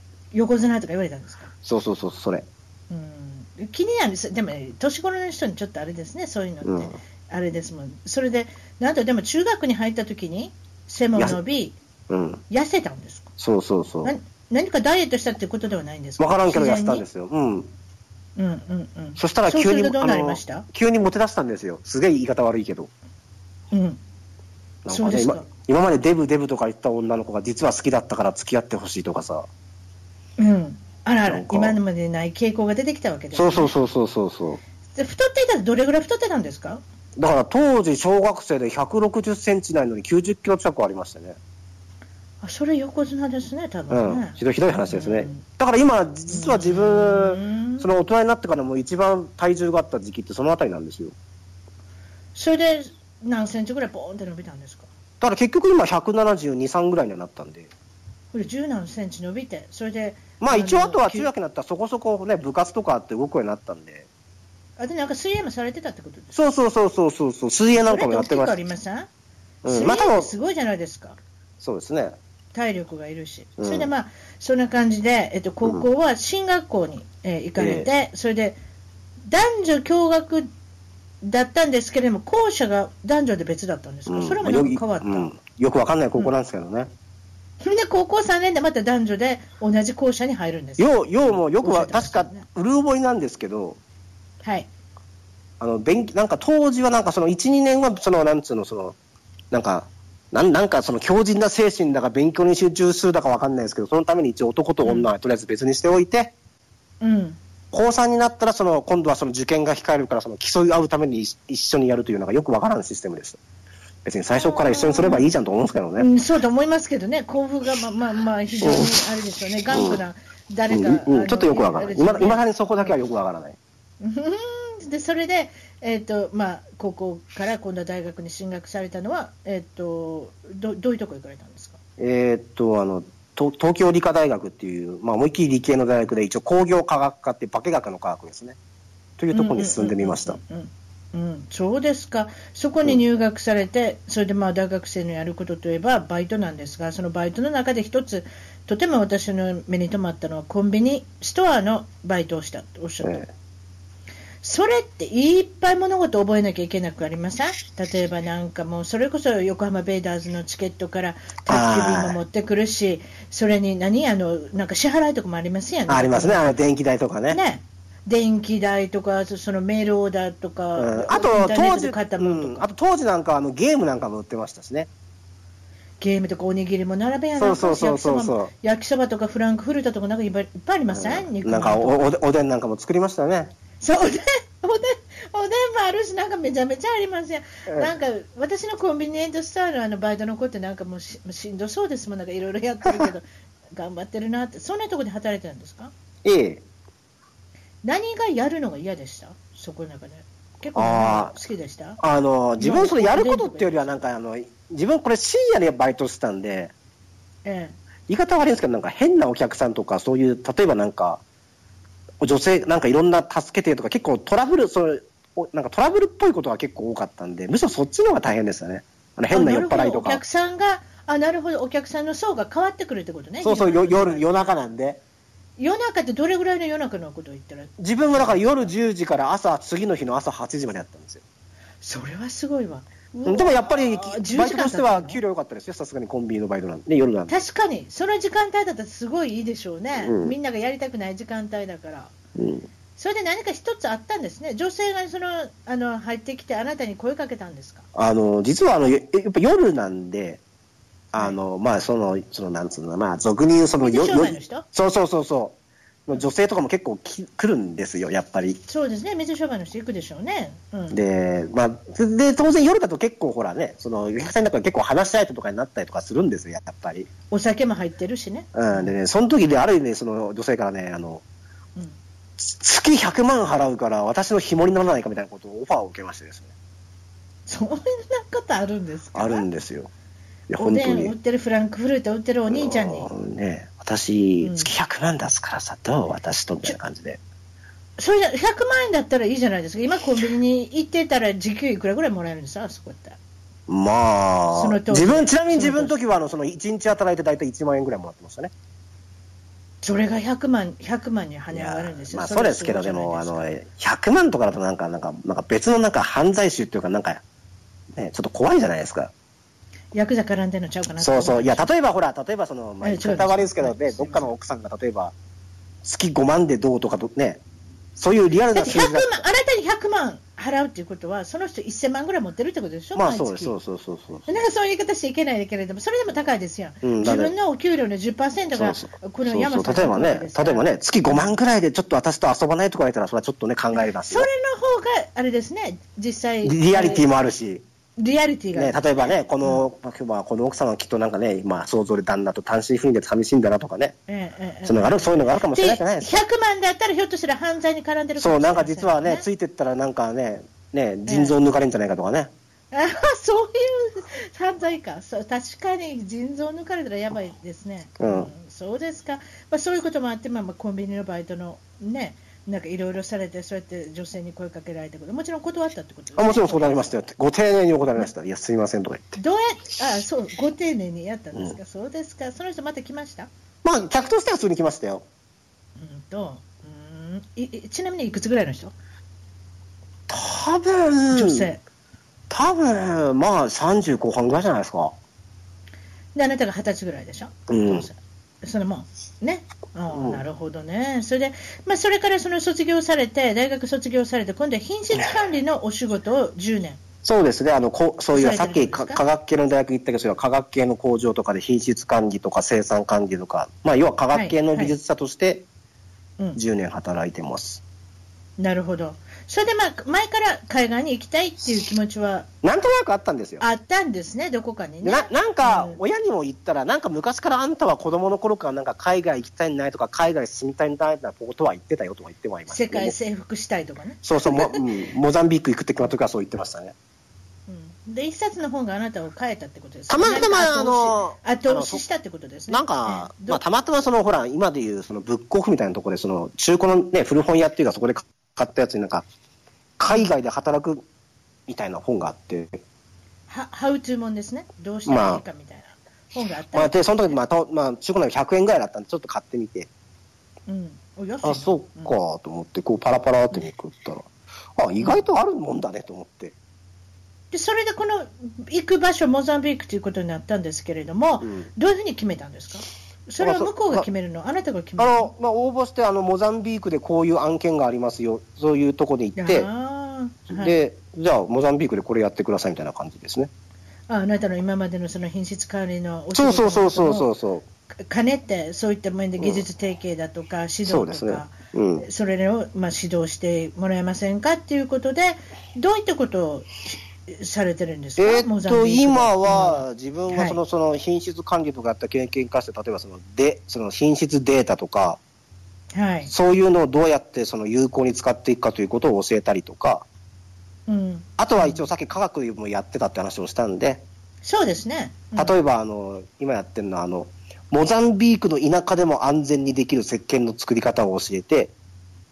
横綱とか言われたんですか。そうそうそう、それ。うん、気になるですでも年頃の人にちょっとあれですね、そういうのって、うんあれですもん、それで、なんとでも中学に入った時に背も伸び、うん。痩せたんですかそうそうそう。な何かダイエットしたってことではないんですか、わからんけど痩せたんですすよ。うん。うんうんうん、そしたらそうす急るに、とどうなりました、急にモテ出したんですよ。すげえ言い方悪いけど。うん、なんそうかでね、すか今今までデブデブとか言った女の子が実は好きだったから付き合ってほしいとかさ。うん、あらあならん、か今までにない傾向が出てきたわけです、そうそうそうそうそうそう。で太っていたらどれぐらい太ってたんですかだから当時小学生で160センチないのに90キロ近くありましたね。あそれ横綱ですね、多分うねん。。ひどいひどい話ですうねん。だから今、実は自うん分、その大人になってからも一番体重があった時期ってそのあたりなんですよ。それで何センチぐらいボーンって伸びたんですかだから結局今172、3ぐらいにはなったんで。これ十何センチ伸びて、それで、まあ一応あとは中きゅ学になったらそこそこね、部活とかあって動くようになったんで。あでなんか水泳もされてたってことですかそうそうそうそうそうそう、水泳なんかもやってそれまって大きくあしりません、た。う水ん、まあ多泳って、分すごいじゃないですか、そうですね。体力がいるし、うんそれでまあ、そんな感じで、えっと、高校は進学校に、えー行かれて、それで男女共学だったんですけれども、校舎が男女で別だったんですか、うんそれもなんか変わった。うんよくわかんない高校なんですけどね。それで高校3年でまた男女で同じ校舎に入るんです。よう、ようもよく教えは、てまし確たかね、うる覚えなんですけど、はい。あの、勉強、なんか当時はなんかその1、2年はその、なんつうの、その、なんか、なんなんかその強靭な精神だか勉強に集中するだかわかんないですけど、そのために一応男と女はとりあえず別にしておいて、うん。高3になったらその、今度はその受験が控えるからその競い合うために一一緒にやるというなんかよくわからんシステムです。別に最初から一緒にすればいいじゃんと思うんですけどうね。ん、そうと思いますけどね、甲府がまあまあ、まあ、非常にあれですよね、頑固な、う誰んか、うんあのちょっとよくわからない。いまあだれですいよまねだにそこだけはよくわからない。うんでそれで、えっとまあ、高校から今度は大学に進学されたのは、えっとどどういうとこ行かれたんですか、えーっと、あの、と東京理科大学っていう、まあ、思いっきり理系の大学で、一応工業科学科っていう化学の科学ですね。というところに進んでみました。うんうんうんうんうんそうですか、そこに入学されて、それでまあ大学生のやることといえばバイトなんですが、そのバイトの中で一つ、とても私の目に留まったのは、コンビニストアのバイトをしたとおっしゃった。ええそれっていっぱい物事を覚えなきゃいけなくありません例えばなんかもうそれこそ横浜ベイダーズのチケットから宅急便も持ってくるしそれに何あのなんか支払いとかもありますやんあありますね、あの電気代とかね。ね電気代とかそそのメールオーダーとか、うん、あインとターネッ当ト時、で買ったものとか、うんあと当時なんかあのゲームなんかも売ってましたしね。ゲームとかおにぎりも並べやそなうそうそうそうそう焼きそばも焼きそばとかフランクフルトとかなんかいっぱいいっぱいありません、肉なんかまんとおおでおでんなんかも作りましたよね。そうおでんおでんおでんもああるし、なんかめちゃめちゃありますやん。うんなんか私のコンビニエントストアのあのバイトの子ってなんかもうしもうしんどそうですもん、なんかいろいろやってるけ ど、頑張ってるなって、そんなとこで働いてるんですかええ。何がやるのが嫌でしたそこの中で。結構あ好きでしたあの、自分そのやることっていうよりは、なんかあの、自分これ深夜でバイトしてたんで、え言い方悪いんですけど、なんか変なお客さんとか、そういう、例えばなんか、女性、なんかいろんな助けてとか、結構トラブル、そのおなんかトラブルっぽいことが結構多かったんで、むしろそっちの方が大変でしたね。あのえ。変なあ酔っ払いとなるほどおか客。さんが、あ、なるほど、お客さんの層が変わってくるってことね。そうそう、よ自分の夜、夜中なんで。夜中ってどれぐらいの夜中のことを言ったら、自分はだから夜10時から朝、次の日の朝8時までやったんですよ。それはすごいわ。うわでもやっぱり、 10時間バイトとして経っはてんの給料良かったですよ。さすがにコンビニのバイトなんで、ね、夜なんで。確かに、その時間帯だったらすごいいいでしょうね、うんみんながやりたくない時間帯だから、うんそれで何か一つあったんですね、女性がそのあの入ってきて、あなたに声かけたんですか、あの、実はあの、ややっぱ夜なんで、あの、まあ、その、その、なんつうの、まあ、俗に言う、その、水商よ売の人そうそうそうそう。女性とかも結構き来るんですよ、やっぱり。そうですね、水商売の人、行くでしょうね、うん、で、まあ、で、当然夜だと結構ほらね、その、お客さんの中で結構話し相手とかになったりとかするんですよ、やっぱり。お酒も入ってるしね、うん、でね、その時である意味ね、その女性からね、あの、うんつ月100万払うから私の紐にならないかみたいなことをオファーを受けましてですね。そんなことあるんですか、あるんですよ。いや、お本で当ん売っに。てる、フランクフルート売ってるお兄ちゃんにあ、のね、私う、ん月100万出すからさ、どう私とみたいな感じで。それじゃ100万円だったらいいじゃないですか、今、コンビニに行ってたら、時給いくらぐらいもらえるんですか、あそこって。まそあの、通り自分、ちなみにそ自の通り分の時は、あの、その、1日働いて大体1万円ぐらいもらってましたね。それが100万 ,100 万に跳ね上がるんですよ。まあ、そうですけど、れではごも、いあじゃの、ないすか100万とかだとなんか、なんか、なんか別のなんか犯罪集っていうか、なんか、ね、ちょっと怖いじゃないですか。ヤクザ絡んでんのちゃうかなそうそう。いや、た例えばほら、例えばその、まあ、ええ言い方悪いですけ違ど、う違うね、どっかの奥さんが例えば、月5万でどうとかと、ね、そういうリアルだなって数100字だ万、あなたに100万払うっていうことは、その人1000万ぐらい持ってるってことでしょ、まあ、毎そうで月す、そうそうそうそう。なんかそういう言い方しちゃいけないけれども、それでも高いですよ、うん自だね分のお給料の10%そがうそうこの山そさうんそう例えばのねお金です、から例えばね、月5万くらいでちょっと私と遊ばないとか言ったら、それはちょっとね、考えますそよれ。の方があれですね、実際、リリアリティも、もあるし、リアリティが、ね、例えばね、この、まあ、この奥さんはきっとなんかね、まあ、想像で旦那と単身赴任で寂しいんだなとかね、ええええええそういうのがある、そういうのがあるかもしれないじゃないでですか。 100万だったら、ひょっとしたら犯罪に絡んでるそう、もしれなんまかせ実はね、ついてったらなんかね、ね、腎臓抜かれんじゃないかとかね。あー そういう犯罪か、そう確かに腎臓抜かれたらやばいですね、うんそうですか、まあ、そういうこともあって、まあ、まあコンビニのバイトのね、なんかいろいろされて、そうやって女性に声かけられたこと、もちろん断ったってこと、あもちろんそうなりましたよ。よって、ご丁寧にお答えになりました。いや、すみませんとか言って。どうやあそうご丁寧にやったんですか、そうですか、その人また来ましたまあ、客としては普通に来ましたよ。うんとうんいいちなみにいくつぐらいの人、多分、女性、多分、まあ、30後半ぐらいじゃないですか。であなたが二十歳ぐらいでしょ、うん。そのもんね、あーうんなるほどね、それで、まあ、それからその卒業されて、大学卒業されて、今度は品質管理のお仕事を10年、そうですね、あのこそういう、さされってるきんですかか科学系の大学行ったけど、それは科学系の工場とかで品質管理とか生産管理とか、まあ、要は科学系の技術者としてうん、 10年働いてます。なるほど、それで、まあ、前から海外に行きたいっていう気持ちはなんとなくあったんですよ。あったんですね、どこかにね。ななんかうん、親にも言ったら、なんか昔からあんたは子供の頃からなんか海外行きたいんないとか、海外住みたいんだいなことは言ってたよとは言ってはいます世界征服したいとかね、そうそう、もうんモザンビーク行くって時はそう言ってましたね。うん、で一冊の本があなたを変えたってことですたまたま、あの、あと押ししたってことですね。なんか、ええどまあ、たまたまその、ほら、今でいう、その、ブックオフみたいなところで、その、中古のね、古本屋っていうか、そこで買ったやつになんか、海外で働くみたいな本があって、は How to もんですね、どうしたらいいかみたいな本があったまらあ、で、その時、まあ、とまあ、中古の100円ぐらいだったんで、ちょっと買ってみて、うん、お安いなあ、そっか、と思って、こう、パラパラってめくったら、あ、意外とあるもんだね、と思って。でそれでこの行く場所、モザンビークということになったんですけれども、うんどういうふうに決めたんですか、それは向こうが決めるの、あなたが決めあるのの、まあ、応募して、あの、モザンビークでこういう案件がありますよ、そういうとこで行って、あーはいで、じゃあ、モザンビークでこれやってくださいみたいな感じですね。ああなたの今までのその品質管理のお仕そう事そうのそうそこうとそもうそう。兼ねて、そういった面で技術提携だとか、指導そうでとすねか、うん。それを、まあ、指導してもらえませんかっていうことで、どういったことをしされてるんですか、えーモっザンビークと、で今、は、自分ははいその、その、品質管理とかやった経験化して、例えばその、で、その、品質データとか、はいそういうのをどうやって、その、有効に使っていくかということを教えたりとか、うん、あとは一応さっき科学もやってたって話をしたんで、そうですね、うん例えば、あの、今やってるのは、あの、モザンビークの田舎でも安全にできる石鹸の作り方を教えて、